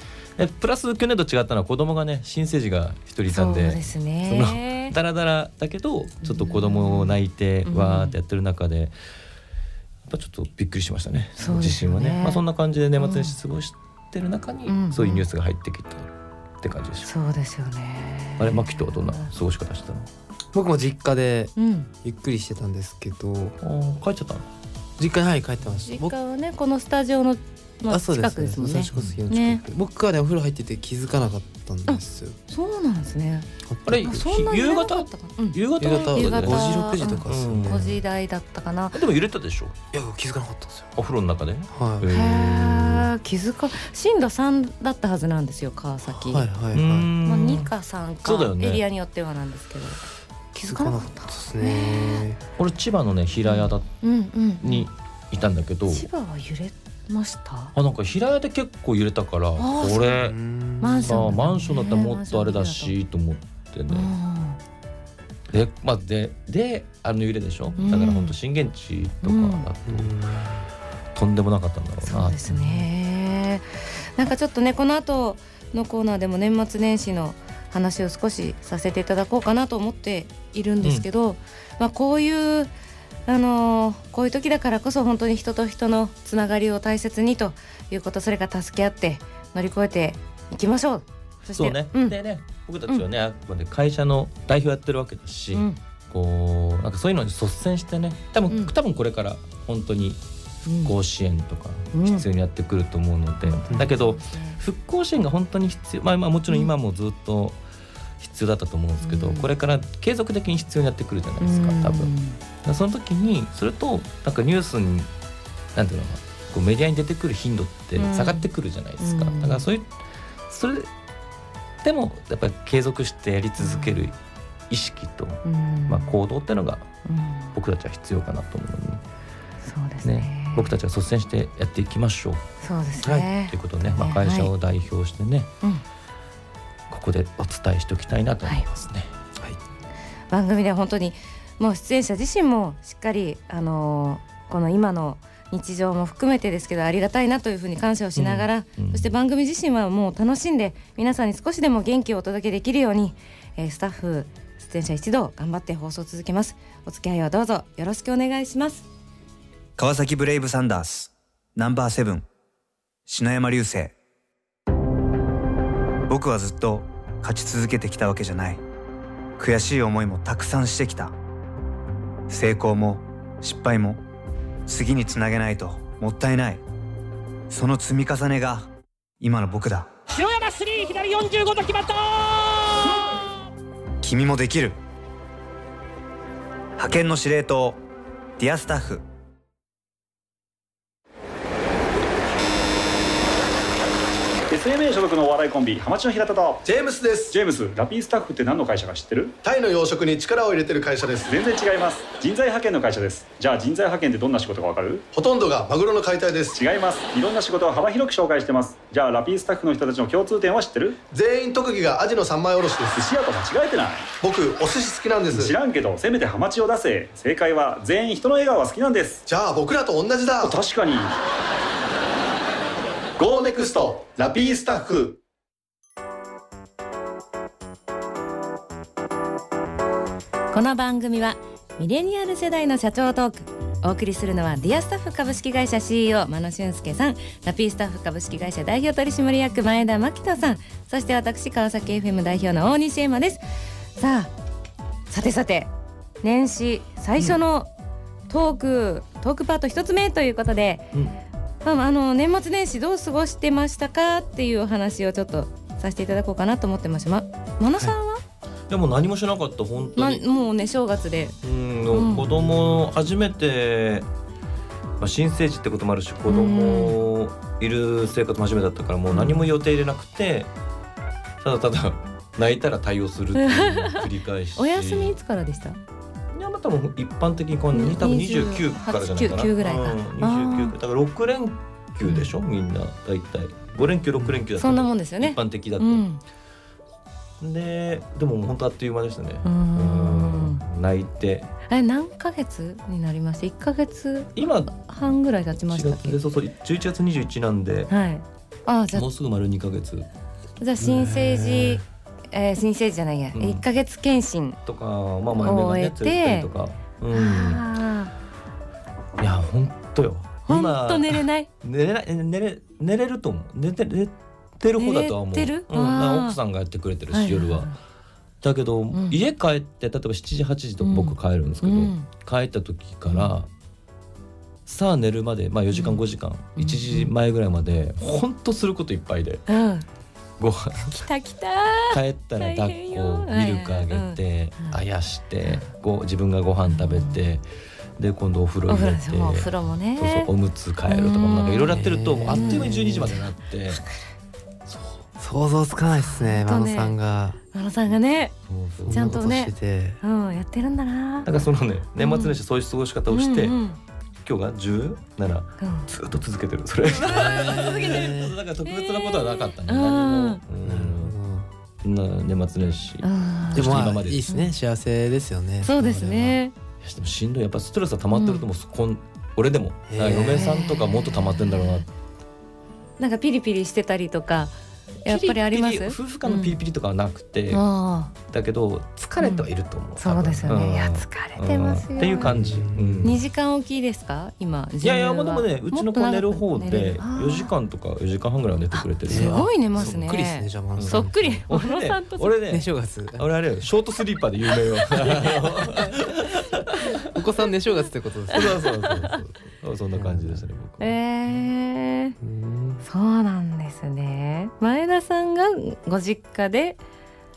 でプラス去年と違ったのは子供がね新生児が一人いたそんうでですね。ダラダラだけどちょっと子供を泣いてうんわーってやってる中でやっぱちょっとびっくりしましたねそうで地す震よねはね、まあ、そんな感じで年末年始過ごしてる中に、うんそういうニュースが入ってきたって感じでしょ、そうですよね。あれマキとはどんな過ごし方してたの僕も実家でうん、ゆっくりしてたんですけど、あー帰っちゃったの実家にはい帰ってました。実家はねこのスタジオの、まあ、あそう近くですもんね武。蔵小杉のね近く僕はねお風呂入ってて気づかなかったんですよ。そうなんですね。あれ夕あひそんなに夕方長かったかなうん夕方方だっ5たん時だ夕方ね6時とかですよね。 5時台だったかな。でも揺れたでしょいや気づかなかったんですよ。お風呂の中ではへい。へー気づか震度3だったはずなんですよ川崎、はいはいはい。うーんまあ、2か3そうだよか、ねエリアによってはなんですけど気づかなかったですね。俺千葉のね平屋だうんうんにいたんだけど、千葉は揺れましたあなんか平屋で結構揺れたからーこれ。マンシさョあンマンションだったらもっとあれだしと思ってうね、んでまあでであの揺れでしょ、うんだから本当震源地とかだと、とんでもなかったんだろうなそうですねなんかちょっとねこの後のコーナーでも年末年始の話を少しさせていただこうかなと思っているんですけど、まあ、こういうあのーこういう時だからこそ本当に人と人のつながりを大切にということそれから助け合って乗り越えていきましょうそしてそうね、うんでね僕たちはね、あくまで会社の代表やってるわけだし、うんこうなんかそういうのに率先してね多分、うん多分これから本当にうん甲子園とかうん必要にやってくると思うので、うんだけそどうですね復興支援が本当に必要、まあ、まあもちろん今もずっと必要だったと思うんですけど、うんこれから継続的に必要になってくるじゃないですか多分。だからその時にそれとなんかニュースになんていうのかなこうメディアに出てくる頻度ってうん下がってくるじゃないですか、うんだからそういうそれでもやっぱり継続してやり続ける意識と、うんまあ、行動っていうのがうん僕たちは必要かなと思うので、そうですねね僕たちは率先してやっていきましょうそうですはねということをね、まあ、はい会社を代表してね、うんここでお伝えしておきたいなと思いますね。番組では本当にもう出演者自身もしっかり、あのーこの今の日常も含めてですけどありがたいなというふうに感謝をしながら、うんうんそして番組自身はもう楽しんで皆さんに少しでも元気をお届けできるように、えースタッフ出演者一同頑張って放送を続けますお付き合いをどうぞよろしくお願いします川崎ブレイブサンダースナンバーセブン篠山流星僕はずっと勝ち続けてきたわけじゃない悔しい思いもたくさんしてきた成功も失敗も次につなげないともったいないその積み重ねが今の僕だ篠山スリー左45度決まった君もできる派遣の司令塔ディアスタッフえ SMA 所属のお笑いコンビハマチの平田とジェームスですジェームスラピースタッフって何の会社か知ってるタイの養殖に力を入れてる会社です全然違います人材派遣の会社ですじゃあ人材派遣ってどんな仕事かわかるほとんどがマグロの解体です違いますいろんな仕事を幅広く紹介してますじゃあラピースタッフの人たちの共通点は知ってる全員特技がアジの三枚おろしです寿司屋と間違えてない僕お寿司好きなんです知らんけどせめてハマチを出せ正解は全員人の笑顔が好きなんですじゃあ僕らと同じだ確かに GO NEXT ラピースタッフこの番組はミレニアル世代の社長トークお送りするのはディアスタッフ株式会社 CEO 真野俊介さんラピースタッフ株式会社代表取締役前田真紀人さんそして私川崎 FM 代表の大西恵馬ですさあさてさて年始最初のトーク、トークパート一つ目ということで、うんまああの年末年始どう過ごしてましたかっていうお話をちょっとさせていただこうかなと思ってますま真野さんは、でも何もしなかった本当まに、もうね正月でうん、うん子供初めて、まあ、新生児ってこともあるし子供いる生活も初めてだったからもう何も予定入れなくてただただ泣いたら対応するっ ていう繰り返しお休みいつからでしたいやまたもう一般的にこううん多分29からじゃないかな29 29ぐらいかうんあー29だから6連休でしょみんな大体5連休6連休だったそんなもんですよね一。般的だうと、ん。ででも本当あっという間でしたねうーんうん泣いてえ何ヶ月になりました？一ヶ月今半ぐらい経ちまし4たっ月でそうそう11月21なんでけ？はい。ああじゃもうすぐ丸2ヶ月あじゃあ新生児、えー、新生児じゃないやうん一ヶ月検診。とかまあまあ目が終えねてついたりとか、うん、あいや本当よあ本当寝れれない。寝れない寝れ寝れると思う寝て寝てる方だとは思う寝れてるうん、まああー奥さんがやってくれてるはしい夜は。だけど、ん家帰って例えば7時8時と僕帰るんですけうど、ん。帰った時からさあ寝るまで、まあ、4時間5時間、うん1時前ぐらいまでほんとすることいっぱいでうん。ご飯来た来た。帰ったら抱っ大変こよミルクあげて、うんあやしてご自分がご飯食べて、で今度お風呂お入風れ呂てそうお風呂もね。そうそうおむつ替えるとかもなんかいろいろやってるとうんもうあっという間に12時までになって想像つかないですねほ真んと野ねさんがマ野さんがね、そうそうちゃんとねこなことしてて うんやってるんだなだか。らそのね年末年始そういう過ごし方をして、うんうん今日が17うんずっと続けてるそれだから特別なことはなかったね、えー何もなるうんな年末年始うんほどそしてでも今まあまいでいですね幸せですよねそうですね。いやでもしんどいやっぱストレスが溜まってると思う、こん俺でもへーだから嫁さんとかもっと溜まってんだろうななんかピリピリしてたりとかやっぱりありますピリピリ夫婦間のピリピリとかはなくて、あだけど疲れてはいると思う、あそうですよね、多分いや疲れてますよ、うんっていう感じ、うん2時間おきですか今いやいやまあでもねうちの子寝る方で4時間間とか4時間半ぐらいは寝てくれてるすごい寝ますそねっくりですねじゃあ真野さんそっくり小俺野ねさん と俺ねね正月俺あれよショートスリーパーで有名よ お子さんね正月ってことですねそうそうそうそうそんな感じでしたね僕は、えー、うんそうなんですね前田さんがご実家で